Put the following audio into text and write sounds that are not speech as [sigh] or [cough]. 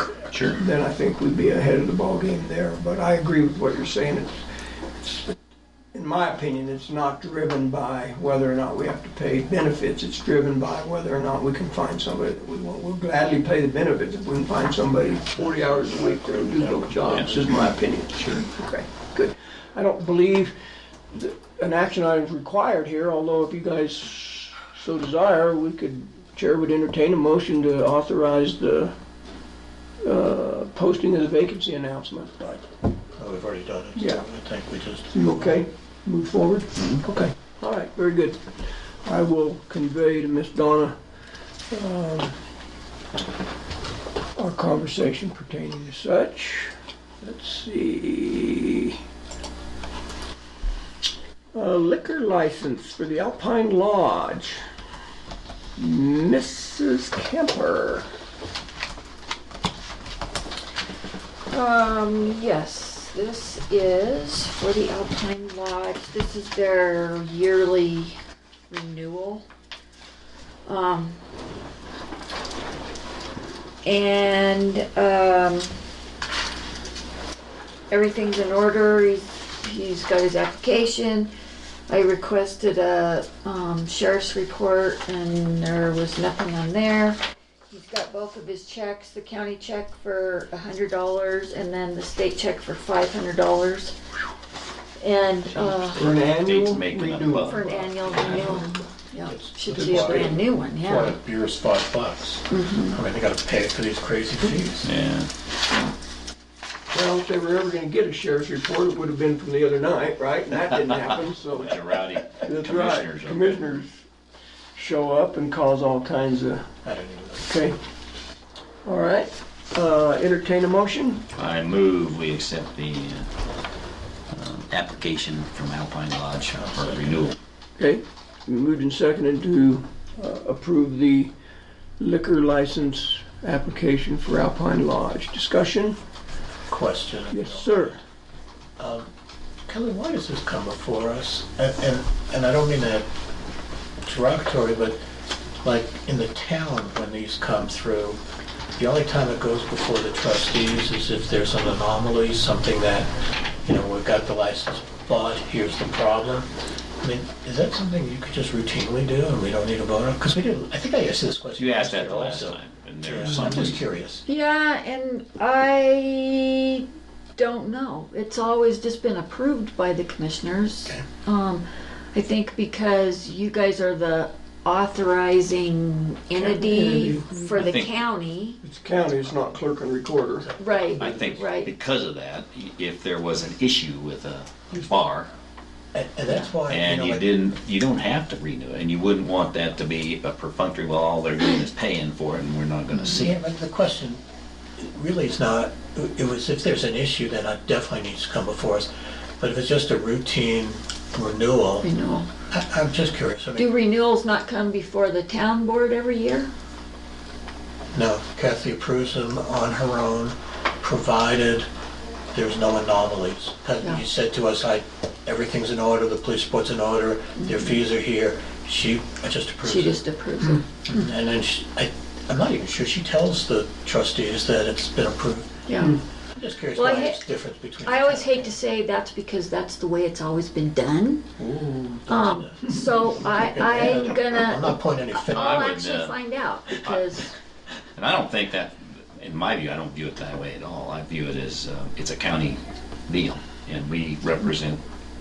Sure. then I think we'd be ahead of the ballgame there. But I agree with what you're saying. It's, in my opinion, it's not driven by whether or not we have to pay benefits. It's driven by whether or not we can find somebody that we want. We'll gladly pay the benefits if we can find somebody 40 hours a week to do those jobs, is my opinion. Sure. Okay, good. I don't believe that an action item is required here, although if you guys so desire, we could, Chair would entertain a motion to authorize the uh, posting of the vacancy announcement. Oh, We've already done it. so Yeah. I think we just. You okay? Move forward? Okay, all right, very good. I will convey to Miss Donna um, our conversation pertaining to such. Let's see. A liquor license for the Alpine Lodge. Mrs. Kemper. Um, yes, this is for the Alpine Lodge. This is their yearly renewal. Um, and, um, everything's in order. He's, he's got his application. I requested a, um, sheriff's report and there was nothing on there. He's got both of his checks, the county check for a hundred dollars and then the state check for five hundred dollars. And, uh, For an annual making up renewal. a- for an annual renewal, yeah, should That's be a why- brand new one, Why the yeah. beer's five bucks? Mm-hmm. I mean, they gotta pay for these crazy fees. Yeah. Well, if they were ever gonna get a sheriff's report, it would have been from the other night, right? And that didn't happen, [laughs] so. Bunch of rowdy That's right. commissioners. up there. Commissioners show up and cause all kinds of, I don't even know. okay. All right, uh, entertain a motion. I move we accept the uh, um, application from Alpine Lodge for renewal. Okay, moved and seconded to uh, approve the liquor license application for Alpine Lodge. Discussion? Question. you Yes, know. sir. Kelly, why does this come before us? And, and, and I don't mean that derogatory, but like in the town, when these come through, the only time it goes before the trustees is if there's an anomaly, something that, you know, we've got the license, but here's the problem. I mean, is that something you could just routinely do and we don't need a vote on? Because we didn't, I think I asked this question. You asked that the last last year also. time, and there Yeah, was some I'm just reason. curious. Yeah, and I don't know. It's always just been approved by the commissioners. Okay. Um, I think because you guys are the authorizing entity Entity. Mm-hmm. for the I think- county, It's county, it's not clerk and recorder. right? I think Right, because of that, i- if there was an issue with a bar And, and that's why, you and know, you like- didn't, you don't have to renew it, and you wouldn't want that to be a perfunctory, well, all they're doing is paying for it, and we're not gonna see Yeah, it. but the question really is not, it was if there's an issue, then it definitely needs to come before us. But if it's just a routine renewal, renewal. I- I'm just curious. I Do mean, renewals not come before the town board every year? no, Kathy approves them on her own, provided there's no anomalies. 'Cause Yeah. You said to us, like, everything's in order, the police report's in order, their fees are here. She just approves Mm-hmm. She it. Hmm. just approves it. And then she, I, I'm not even sure, she tells the trustees that it's been approved. Yeah. I'm just curious Well, why I ha- it's different between. I always hate to say that's because that's the way it's always been done. Oh, Um, so I, I'm uh, I'm [laughs] gonna, not pointing any finger. I'll would, actually uh, find out because, And I don't think that, in my view, I don't view it that way at all. I view it as, uh, it's a county deal, and we represent,